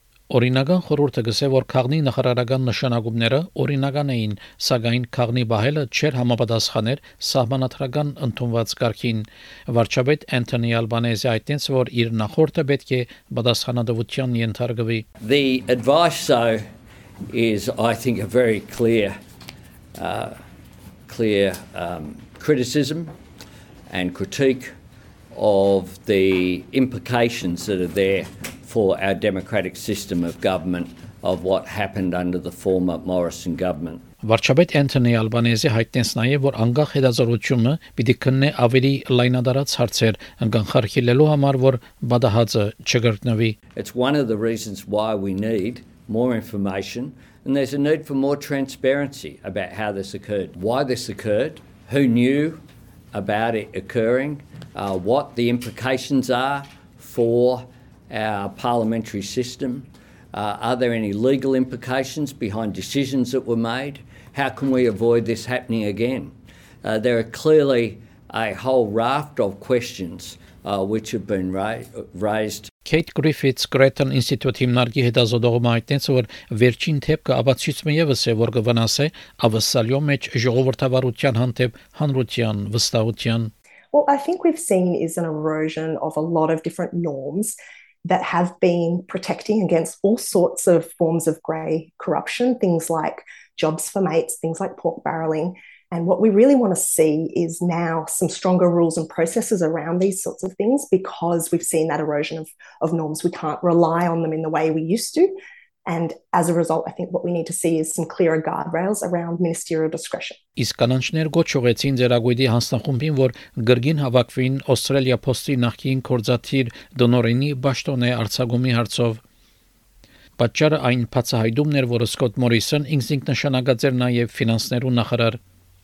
Օրինական խորհուրդը գսե որ քաղնի նախարարական նշանակումները օրինական էին, սակայն քաղնի բահելը չէր համապատասխաներ սահմանադրական ընդունված կարգին։ Վարչապետ Անտոնի Ալբանեզի այդտենց որ իր նախորդը պետք է պատասխանատվության ենթարկվի։ The advice so is I think a very clear uh, clear um, criticism and critique of the implications that are there for our democratic system of government of what happened under the former Morrison government. Վարչապետ Ալբանեզի հայտնեց նաև, որ պիտի քննի ավելի լայնադարած հարցեր, համար, որ չգրտնվի։ It's one of the reasons why we need more information and there's a need for more transparency about how this occurred, why this occurred, who knew about it occurring, uh, what the implications are for our parliamentary system? Uh, are there any legal implications behind decisions that were made? How can we avoid this happening again? Uh, there are clearly a whole raft of questions uh, which have been ra- raised Քեյթ Գրիֆիթս Կրետոն ինստիտուտի հիմնարկի հետազոտողը հայտնեց, որ վերջին թեփքը ապացուցումը եւս է, որ կվնասե ավսալյո մեջ ժողովրդավարության հանդեպ հանրության վստահության Well, I think we've seen is an erosion of a lot of different norms that have been protecting against all sorts of forms of grey corruption, things like jobs for mates, things like pork barrelling. And what we really want to see is now some stronger rules and processes around these sorts of things because we've seen that erosion of, of norms. We can't rely on them in the way we used to. And as a result, I think what we need to see is some clearer guardrails around ministerial discretion. Իսկ կանանչներ գոչ ուղեցին ձերագույդի հանձնախումբին, որ գրգին հավաքվին Ավստրալիա Post-ի նախկին կորզաթիր դոնորենի Բաշտոնե արցագումի հարցով։ Պատճառը այն բացահայտումն էր, որ Սկոտ Մորիսոն ինքնինքնշանակած էր նաև ֆինանսներու նախարար